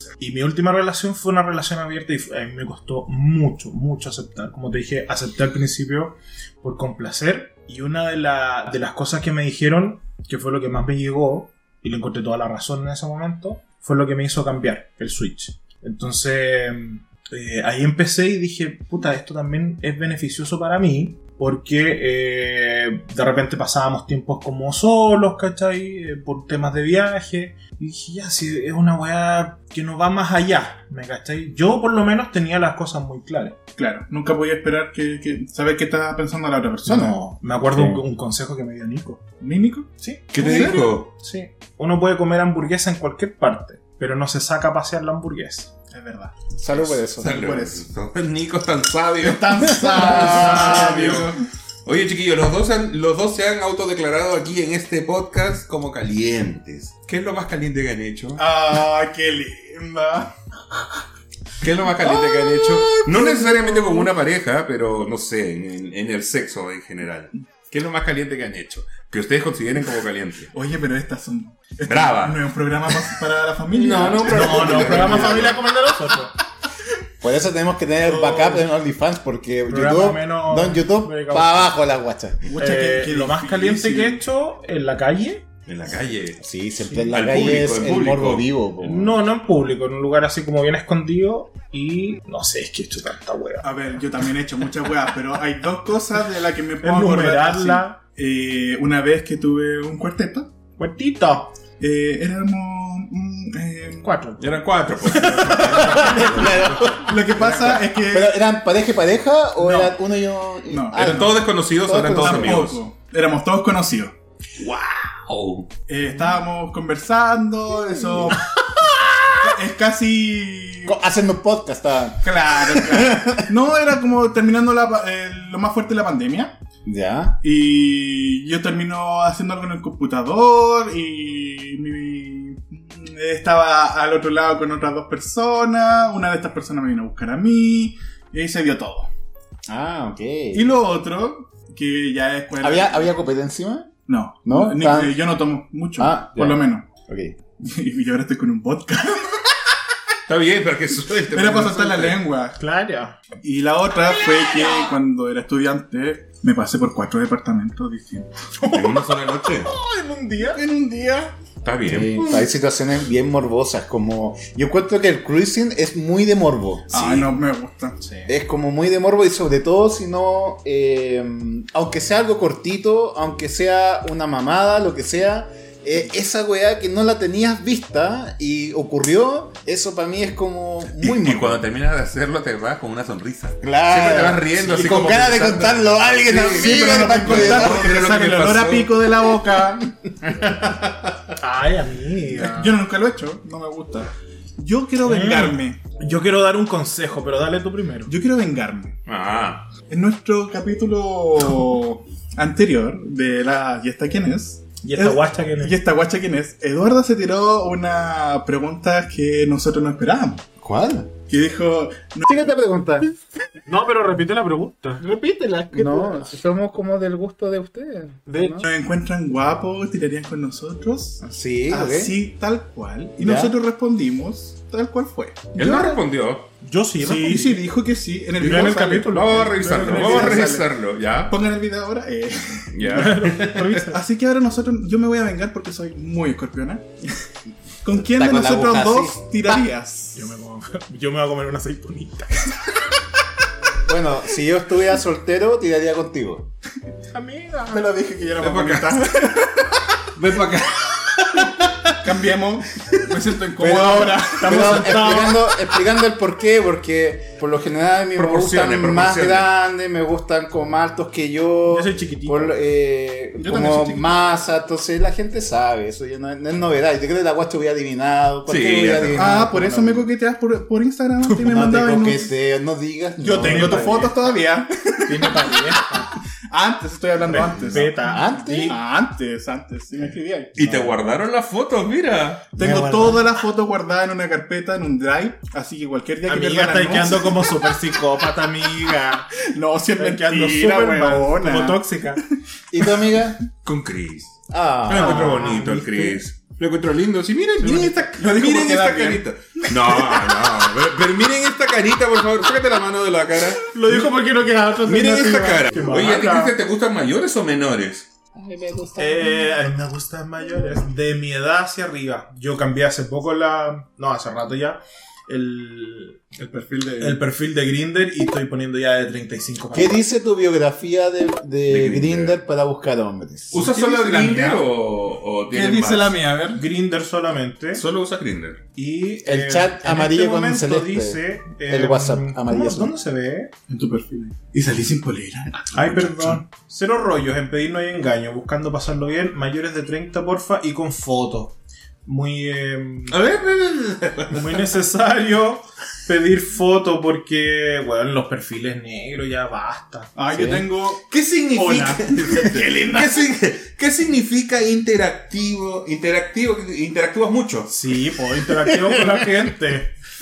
Y mi última relación fue una relación abierta y fue- a mí me costó mucho, mucho aceptar. Como te dije, acepté al principio por complacer. Y una de, la- de las cosas que me dijeron, que fue lo que más me llegó, y le encontré toda la razón en ese momento, fue lo que me hizo cambiar el switch. Entonces, eh, ahí empecé y dije, puta, esto también es beneficioso para mí. Porque eh, de repente pasábamos tiempos como solos, ¿cachai? Eh, por temas de viaje. Y dije, ya, si es una weá que no va más allá, ¿me cachai? Yo por lo menos tenía las cosas muy claras. Claro, nunca podía esperar que, que- saber qué estaba pensando la otra persona. No, me Sí. acuerdo un, un consejo que me dio Nico. ¿Mímico? Sí, ¿Qué te ¿En serio? dijo? sí. Uno puede comer hamburguesa en cualquier parte, pero no se saca a pasear la hamburguesa. Es verdad. Salud por eso. Salud. por eso. pues, Nico es tan sabio. Tan sabio. sabio. Oye, chiquillos, los dos, han- los dos se han autodeclarado aquí en este podcast como calientes. ¿Qué es lo más caliente que han hecho? Ah, qué linda. ¿Qué es lo más caliente que han hecho? No necesariamente como una pareja, pero no sé, en, en el sexo en general. ¿Qué es lo más caliente que han hecho? Que ustedes consideren como caliente. Oye, pero estas son. esto Brava. No es un programa pa- para la familia. No, no, pero- no. no, programa familia como el de nosotros. Por eso tenemos que tener Oh. backup en OnlyFans porque Programa YouTube, menos don YouTube, dedicado. para abajo las guachas. Pucha, Eh, qué- qué lo más caliente difícil. que he hecho en la calle, En la calle. Sí, siempre en Al la calle público, es al el público. morbo vivo. po. no, no en público, en un lugar así como bien escondido y no sé, es que he hecho tanta weá. A ver, yo también he hecho muchas weas, pero hay dos cosas de las que me puedo acordar. Enumerarla. así. Eh, una vez que tuve un cuarteto, Cuartito. eh, éramos. mm, eh, Cuatro. Eran cuatro, pues. lo que pasa es que. Pero eran pareja y pareja o No. eran uno y uno. y- ah, No, Eran todos desconocidos, o eran todos amigos. tampoco. Éramos todos conocidos. Au. Eh, estábamos conversando, eso. es casi. Co- Haciendo un podcast, ah. Claro, claro. No, era como terminando la pa- eh, lo más fuerte de la pandemia. Ya. Y yo termino haciendo algo en el computador y mi- estaba al otro lado con otras dos personas. Una de estas personas me vino a buscar a mí y ahí se dio todo. Ah, ok. Y lo otro, que ya es... cuando- ¿Había, ¿Había copete encima? No, ¿No? ni- Tan- yo no tomo mucho, Ah, por ya. lo menos. Ok. Y ahora estoy con un vodka. Está bien, pero que suelte. pues, Era para porque soltar la suelte. lengua. Claro. Y la otra fue que cuando era estudiante me pasé por cuatro departamentos distintos. En una sola noche. ¿En un día? En un día. Está bien. Sí, hay situaciones bien morbosas, como yo encuentro que el cruising es muy de morbo. Ah, no me gusta. Es como muy de morbo y sobre todo si no, eh, aunque sea algo cortito, aunque sea una mamada, lo que sea, eh, esa weá que no la tenías vista y ocurrió Eso para mí es como Y, muy y malo. cuando terminas de hacerlo, te vas con una sonrisa. Claro. Siempre te vas riendo. Y así con como ganas de pensando. contarlo a alguien, Sí, amigo, sí, pero no que lo están puedes cuidando. contar. Porque le Pero lo sale que el olor a pasó- pico de la boca. Ay, amiga. Yo nunca lo he hecho, no me gusta. Yo Mm. quiero vengarme. Yo quiero dar un consejo, pero dale tú primero. Yo quiero vengarme. Ah, En nuestro capítulo anterior de la ¿Y esta quién es? ¿Y esta Eh, guacha quién es? ¿Y esta guacha quién es? Eduarda se tiró una pregunta que nosotros no esperábamos. ¿Cuál? Que dijo, ¿Qué te pregunta? No, pero repite la pregunta. Repítela. No, somos como del gusto de ustedes. De ¿no? ¿nos encuentran guapos? ¿Tirarían con nosotros? Sí, Ah, ok. Así, tal cual. Y Ya. nosotros respondimos tal cual fue. él no respondió. Yo sí, Sí, sí, dijo que sí. En el, Yo video en el sale. capítulo. Vamos a revisarlo, Pero- vamos a Sale. revisarlo. Ya, Pongan el video ahora. eh. ya. Así que ahora nosotros, yo me voy a vengar porque soy muy escorpiona. ¿Con quién de Está con la nosotros boca dos así. tirarías? Yo me, voy a- yo me voy a comer una aceitunita. Bueno, si yo estuviera soltero, tiraría contigo. Amiga. Me lo dije que ya Ven era pa' acá. bonita. Ven para acá. Cambiemos. Me siento incómodo Pero- ahora. Pero Estamos sentados. explicando, explicando el por qué, porque por lo general a mí me Proporciones, gustan más proporciones. grandes, me gustan con más altos que yo. Yo soy chiquitito. por, eh, Yo también soy como chiquitito. masa, entonces la gente sabe, eso ya no, es- no es novedad. Yo creo que la guacha hubiera adivinado. cualquiera Sí, hubiera ya sé. adivinado. Ah, por eso me coqueteas por, por Instagram y me No te mandabas nudes. coqueteo, no digas. Yo no, tengo no tus digas. fotos todavía. Tiene pareja. Antes, estoy hablando antes. Beta. ¿Antes? Antes, antes. Sí, me escribí ahí. Y te guardaron las fotos, mira. Tengo guardaron. todas las fotos guardadas en una carpeta, en un drive. Así que cualquier día que Amiga, pierda la estáis noche- quedando como super psicópata, amiga. No, siempre Estáis quedando quedando super súper como babona. tóxica. ¿Y tu amiga? Con Chris. Lo Ah, encuentro bonito el Chris. Lo encuentro lindo. Sí, miren, miren esta, Lo dijo miren porque esta da bien. carita. No, no. Pero, pero miren esta carita, por favor. Sácate la mano de la cara. Lo dijo porque no queda otro. Miren esta alternativa. cara. Qué Oye, ¿a ti, mala. Cristian, ¿te gustan mayores o menores? Eh, a mí me gustan mayores. De mi edad hacia arriba. Yo cambié hace poco la. No, hace rato ya. El, El perfil de. el perfil de Grinder y estoy poniendo ya de 35 para ¿qué abajo. dice tu biografía de, De de, Grindr. Grinder para buscar hombres? ¿Usas ¿Qué solo dice la Grinder mía? o, o ¿Qué tienes dice más? la mía? A ver. Grinder solamente. Solo usas Grinder. Y eh, este El chat amarillo con momento celeste. dice. em, El WhatsApp ¿cómo- amarillo. ¿Dónde se ve? En tu perfil. Y salí sin polera. Ay, perdón. Cero rollos, en pedir no hay engaño. Buscando pasarlo bien. Mayores de 30, porfa. Y con foto. Muy. eh, A ver, eh, muy necesario pedir foto porque, bueno, los perfiles negros ya basta. Ah, Sí. yo tengo. ¿qué significa? Hola. Qué linda. ¿Qué, sig- qué significa interactivo? Interactivo, interactúas mucho. Sí, puedo interactivo con la gente.